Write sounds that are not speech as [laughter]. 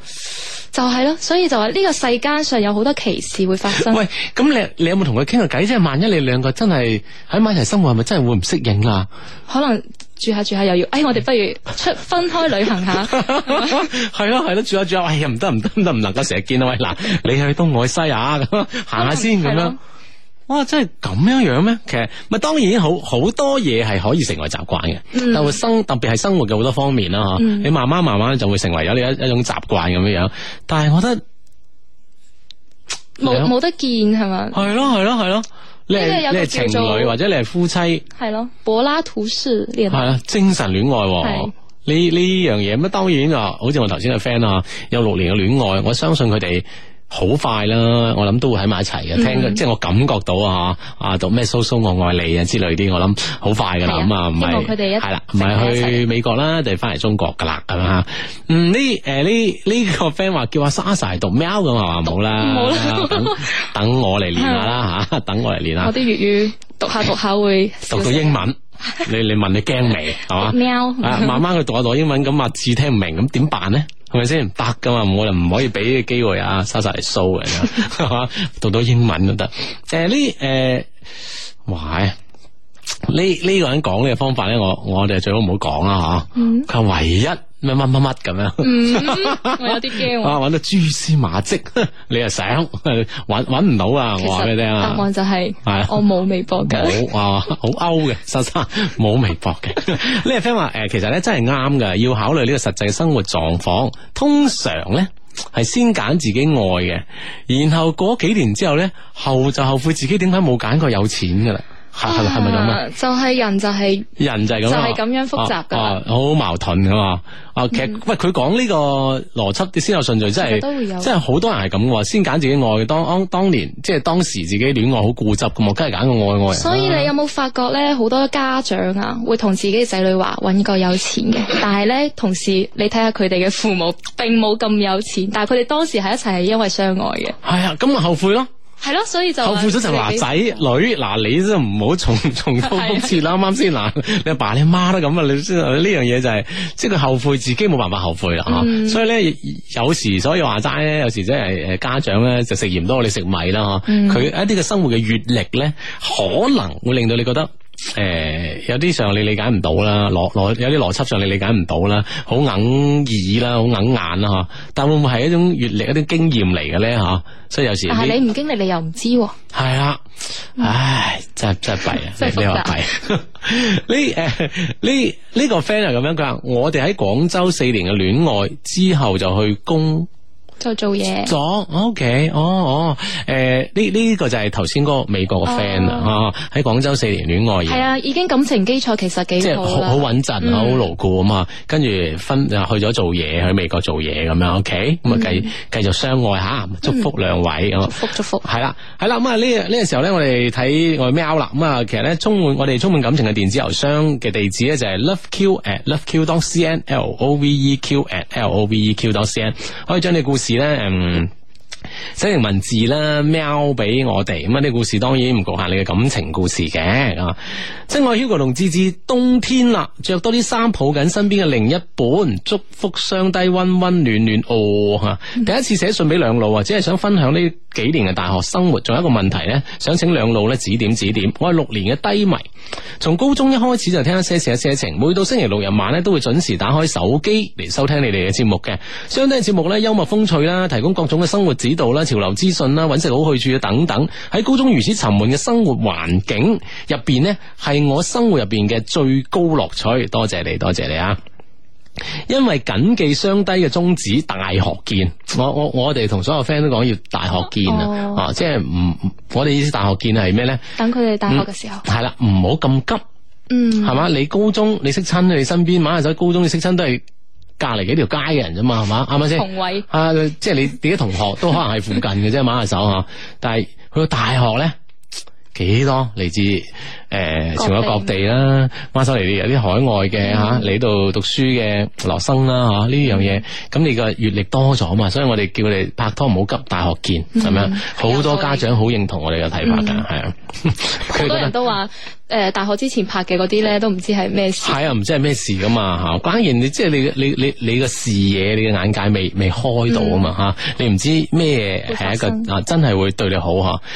就係咯，所以就話呢個世間上有好多歧視會發生。喂，咁你你有冇同佢傾過偈？即係萬一你兩個真係喺埋一齊生活，係咪真係會唔適應 [laughs] 啊？可能住下住下又要，哎，我哋不如 [laughs] 出分開旅行下。係咯係咯，住下住下，哎呀唔得唔得唔得，唔能夠成日見啊！喂，嗱，你去東我去西啊，咁行下先咁係樣咯。哇！真係咁樣樣咩？其實咪當然好好多嘢係可以成為習慣嘅，嗯但會生特別係生活嘅好多方面啦吓，你慢慢慢慢就會成為咗你一一種習慣咁樣樣。但係我覺得冇係咯冇得見係嘛？係咯係咯係咯，你呢個有係個你係叫情做嗯侶或者你係夫妻。係咯，柏拉圖式戀係愛，啊，精神戀愛喎係呢呢樣嘢咁當然啊，好似我頭先嘅 friend 啊，有六年嘅戀愛，我相信佢哋好快啦，我諗都會喺埋一齊嗯嘅。聽即係我感覺到啊，啊讀咩蘇蘇我愛你啊之類啲，我諗好快噶啦。係啊咁啊，唔希望係佢哋一係啦，唔直喺係一齊去美國啦，就係翻嚟中國噶啦，咁啊。嗯，呢誒呢呢個 friend 話叫阿莎莎嚟讀喵咁啊，冇啦，冇啦等等我嚟練下啦吓，等我嚟練下 [laughs] 我，啲粵語讀下讀下會讀到英 [laughs] 文。你你問你驚未係嘛？喵啊，慢慢佢讀下讀下英文，咁阿志聽唔明，咁點辦咧？係咪先唔得噶嘛？我哋唔可以俾機會啊，莎莎嚟 show 嘅， [laughs] 係嘛？讀到英文都得。誒呢誒，哇！呢呢個人講呢個方法咧，我我哋最好唔好講啦吓。佢話唯一咩乜乜乜咁樣。嗯，我有啲驚喎。 [laughs] 啊！揾到蛛絲馬跡， [laughs] 你又想 [laughs] 揾揾唔到啊！其我話俾你聽實答啊！案就係係我冇微博噶，冇啊，好歐嘅，莎莎冇微博 [laughs] 嘅。呢個 friend 話呃誒，其實咧真係啱嘅，要考慮呢個實際生活狀況。通常咧係先揀自己愛嘅，然後過咗幾年之後咧，後就後悔自己點解冇揀過有錢噶啦。係係咪係咪咁啊？啊就係人就係人就係咁啊，就係咁樣複雜㗎嗯啊啊好矛盾噶嘛。啊，其實喂，佢講呢個邏輯啲先有順序，真其實都會有係真係好多人係咁喎。先揀自己愛嘅，當當當年即係當時自己戀愛好固執噶嘛，梗係揀個愛愛人啦。所以你有冇發覺咧？好多家長啊，會同自己嘅仔女話揾個有錢嘅，但係咧同時你睇下佢哋嘅父母並冇咁有錢，但係佢哋當時喺一齊係因為相愛嘅，系啊，咁咪後悔咯，係咯，所以就話後悔咗就話你仔女，嗱你都唔好重 [laughs] 重蹈覆轍啊啦，啱啱先嗱，你阿爸你阿媽都咁啊，你知道呢樣嘢就係、即係佢後悔自己冇辦法後悔啦吓、嗯所以咧有時所以話齋咧，有時即係誒家長咧就食鹽多過你食米啦吓，嗯佢、一啲嘅生活嘅閲歷咧，可能會令到你覺得。誒、有啲上你理解唔到啦，邏邏有啲邏輯上你理解唔到啦，好硬耳啦，好硬眼啦嚇。但會唔會係一種閲歷、一啲經驗嚟嘅咧嚇？所以有時但呢係你唔經歷，你又唔知喎。系啦，唉，真系真系弊啊！嗯 [laughs] 真係你你話複雜弊，呢 [laughs] 诶呢呢個 friend 係咁樣，佢話我哋喺廣州四年嘅戀愛之後就去工再做嘢，咗，OK，哦哦，诶呢呢個就係頭先嗰個美國嘅 friend 啊，啊喺廣州四年戀愛哦係嘅。啊，已經感情基礎其實即幾係好好啦啊嗯好。穩陣，好牢固啊嘛，跟住分啊去咗做嘢，去美國做嘢咁樣，OK，咁啊繼繼續相愛吓，祝福兩位咁啊嗯祝。福祝福，系啦，系啦，咁啊呢個呢個時候咧，我哋睇我哋喵啦，咁啊其實咧充滿我哋充滿感情嘅電子郵箱嘅地址咧就係 loveq at loveq dot cn，l o v e q at l o v e q dot cn，可以將你故事咧嗯。寫成文字啦，喵俾我哋咁啊！呢故事當然唔局限你嘅感情故事嘅啊！即我 Hugo 同芝芝，冬天啦，着多啲衫抱緊身邊嘅另一半，祝福雙低温温暖暖哦吓！第一次寫信俾兩老啊，只係想分享呢幾年嘅大學生活，仲有一個問題呢，想請兩老咧指點指點。我係六年嘅低迷，從高中一開始就聽一些事一些情，每到星期六日晚咧都會準時打開手機嚟收聽你哋嘅節目嘅。相低嘅節目咧幽默風趣啦，提供各種嘅生活指導啦、潮流資訊啦、揾食好去處等等。喺高中如此沉悶嘅生活環境入邊呢，係我生活入邊嘅最高樂趣。多謝你，多謝你啊！因為謹記雙低嘅宗旨，大學見。我我我哋同所有 friend 都講要大學見啊，哦啊，即係唔唔我哋意思大學見係咩呢？等佢哋大學嘅時候，係啦，唔好咁急。嗯，係嘛？你高中你識親你身邊馬下仔，高中你識親都係隔離幾條街嘅人啫嘛，係嘛？啱唔啱先？同位啊，即係你自己同學都可能係附近嘅啫，馬下手嚇。但係去到大學咧，幾多嚟自誒、呃全國各地啦，馬手嚟有啲海外嘅嚇、嗯啊嚟度讀書嘅留學生啦嚇，呢、樣嘢咁你個閲歷多咗嘛，所以我哋叫你拍拖唔好急，大學見咁嗯啊樣。好、多家長好認同我哋嘅睇法㗎，係啊、佢好覺多得人都話誒大學之前拍嘅嗰啲咧，都唔知係咩事。係啊，唔知係咩事噶嘛吓，關鍵你即係你你你你個視野、你嘅眼界未未開到啊嘛吓，你唔知咩嗯會係發一生個啊真係會對你好吓。